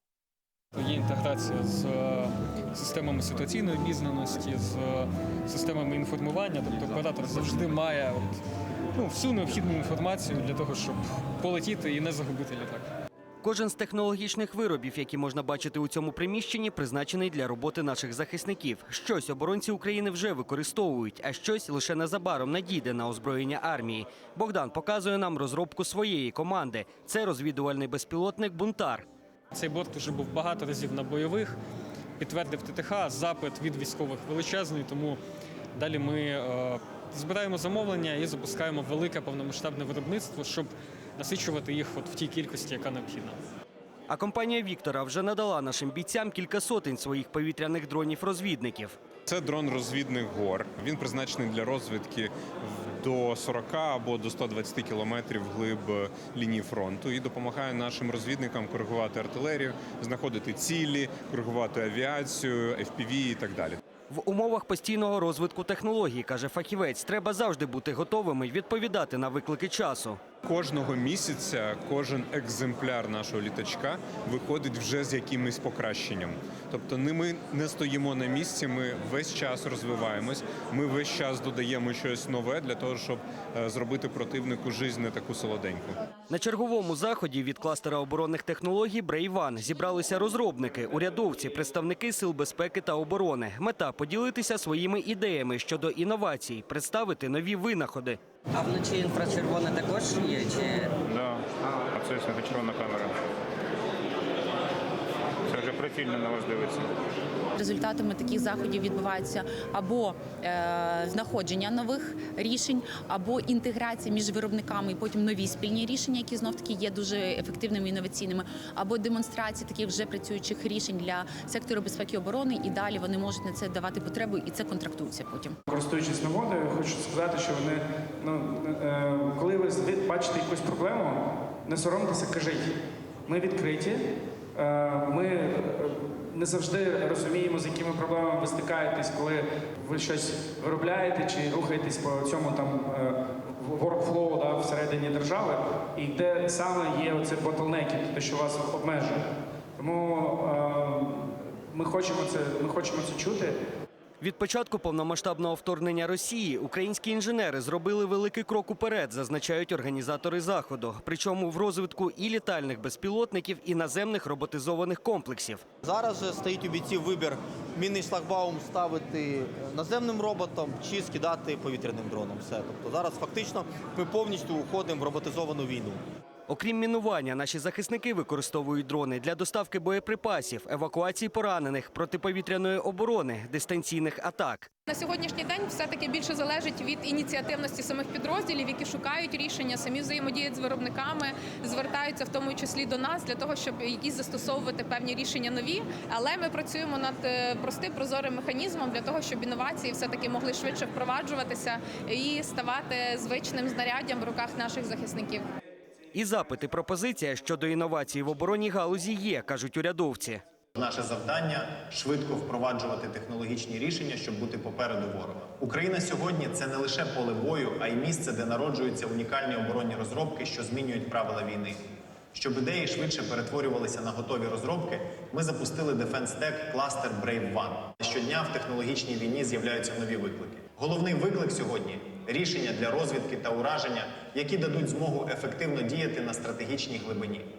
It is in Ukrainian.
Є інтеграція з е, системами ситуаційної обізнаності, з е, системами інформування. Тобто оператор завжди має от, ну, всю необхідну інформацію для того, щоб полетіти і не загубити літак. Кожен з технологічних виробів, які можна бачити у цьому приміщенні, призначений для роботи наших захисників. Щось оборонці України вже використовують, а щось лише незабаром надійде на озброєння армії. Богдан показує нам розробку своєї команди. Це розвідувальний безпілотник Бунтар. Цей борт вже був багато разів на бойових, підтвердив ТТХ, запит від військових величезний, тому далі ми е, збираємо замовлення і запускаємо велике повномасштабне виробництво, щоб насичувати їх от в тій кількості, яка необхідна. А компанія Віктора вже надала нашим бійцям кілька сотень своїх повітряних дронів-розвідників. Це дрон розвідних гор. Він призначений для розвідки в- до 40 або до 120 кілометрів глиб лінії фронту і допомагає нашим розвідникам коригувати артилерію, знаходити цілі, коригувати авіацію, FPV і так далі. В умовах постійного розвитку технологій, каже фахівець, треба завжди бути готовими відповідати на виклики часу. Кожного місяця кожен екземпляр нашого літачка виходить вже з якимось покращенням. Тобто не ми не стоїмо на місці, ми весь час розвиваємось, ми весь час додаємо щось нове для того, щоб е, зробити противнику жизнь не таку солоденьку. На черговому заході від кластера оборонних технологій Брейван зібралися розробники, урядовці, представники сил безпеки та оборони. Мета поділитися своїми ідеями щодо інновацій, представити нові винаходи. А вночі інфрачервоне також є? Чи Да, А це інфрачервона камера. Прицільно на вас дивиться. Результатами таких заходів відбувається або е, знаходження нових рішень, або інтеграція між виробниками, і потім нові спільні рішення, які знов таки є дуже ефективними і інноваційними, або демонстрація таких вже працюючих рішень для сектору безпеки і оборони, і далі вони можуть на це давати потребу, і це контрактується потім. Користуючись нагодою, хочу сказати, що вони ну е, коли ви бачите якусь проблему, не соромтеся, кажіть. Ми відкриті. Е, Ми е, не завжди розуміємо, з якими проблемами ви стикаєтесь, коли ви щось виробляєте чи рухаєтесь по цьому там воркфлоу workflow да, всередині держави, і де саме є оце ботлнеки, те, що вас обмежує. Тому е, ми хочемо це, ми хочемо це чути. Від початку повномасштабного вторгнення Росії українські інженери зробили великий крок уперед, зазначають організатори заходу. Причому в розвитку і літальних безпілотників, і наземних роботизованих комплексів. Зараз стоїть у бійців вибір мінний шлагбаум ставити наземним роботом чи скидати повітряним дроном. Все. Тобто зараз фактично ми повністю уходимо в роботизовану війну. Окрім мінування, наші захисники використовують дрони для доставки боєприпасів, евакуації поранених, протиповітряної оборони, дистанційних атак. На сьогоднішній день все-таки більше залежить від ініціативності самих підрозділів, які шукають рішення, самі взаємодіють з виробниками, звертаються в тому числі до нас для того, щоб якісь застосовувати певні рішення нові. Але ми працюємо над е, простим прозорим механізмом для того, щоб інновації все-таки могли швидше впроваджуватися і ставати звичним знаряддям в руках наших захисників. І запити пропозиція щодо інновацій в оборонній галузі є, кажуть урядовці. Наше завдання швидко впроваджувати технологічні рішення, щоб бути попереду ворога. Україна сьогодні це не лише поле бою, а й місце, де народжуються унікальні оборонні розробки, що змінюють правила війни. Щоб ідеї швидше перетворювалися на готові розробки, ми запустили Defense Tech кластер Brave One. Щодня в технологічній війні з'являються нові виклики. Головний виклик сьогодні рішення для розвідки та ураження, які дадуть змогу ефективно діяти на стратегічній глибині.